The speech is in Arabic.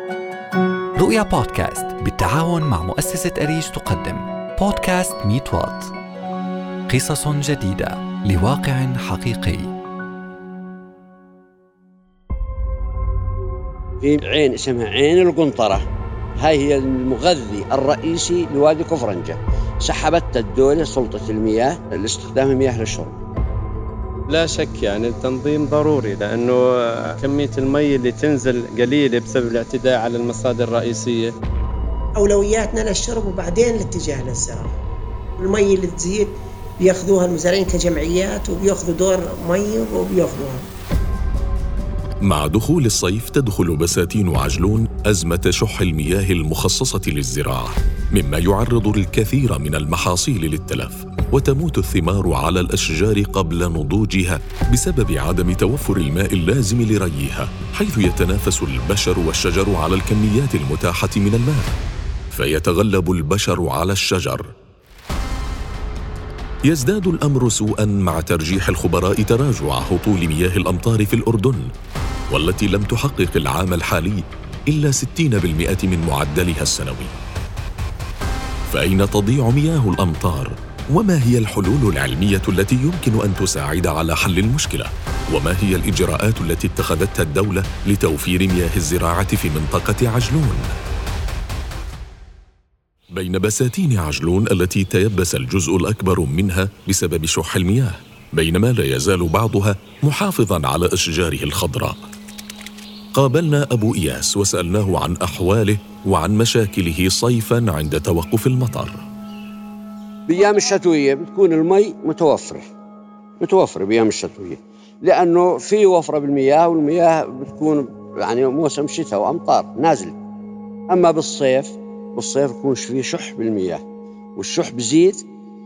رؤيا بودكاست بالتعاون مع مؤسسة أريج تقدم. بودكاست ميت وات. قصص جديدة لواقع حقيقي. في عين اسمها عين القنطرة. هاي هي المغذي الرئيسي لوادي كفرنجة. سحبت الدولة سلطة المياه لاستخدام المياه للشرب. لا شك يعني التنظيم ضروري لأنه كمية المي اللي تنزل قليلة بسبب الاعتداء على المصادر الرئيسية أولوياتنا للشرب وبعدين الاتجاه للزراعة. المي اللي تزيد بياخذوها المزارعين كجمعيات وبياخذوا دور مي وبياخذوها. مع دخول الصيف تدخل بساتين عجلون أزمة شح المياه المخصصة للزراعة مما يعرض الكثير من المحاصيل للتلف وتموت الثمار على الأشجار قبل نضوجها بسبب عدم توفر الماء اللازم لريها حيث يتنافس البشر والشجر على الكميات المتاحة من الماء فيتغلب البشر على الشجر. يزداد الأمر سوءا مع ترجيح الخبراء تراجع هطول مياه الأمطار في الأردن والتي لم تحقق العام الحالي إلا 60% من معدلها السنوي. فأين تضيع مياه الأمطار؟ وما هي الحلول العلمية التي يمكن أن تساعد على حل المشكلة؟ وما هي الإجراءات التي اتخذتها الدولة لتوفير مياه الزراعة في منطقة عجلون؟ بين بساتين عجلون التي تيبس الجزء الأكبر منها بسبب شح المياه بينما لا يزال بعضها محافظا على إشجاره الخضراء. قابلنا أبو إياس وسألناه عن أحواله وعن مشاكله صيفا عند توقف المطر. بأيام الشتوية بتكون المي متوفرة متوفرة بأيام الشتوية لأنه في وفرة بالمياه والمياه بتكون يعني موسم شتاء وأمطار نازلة. أما بالصيف بالصيف بكون فيه شح بالمياه والشح بزيد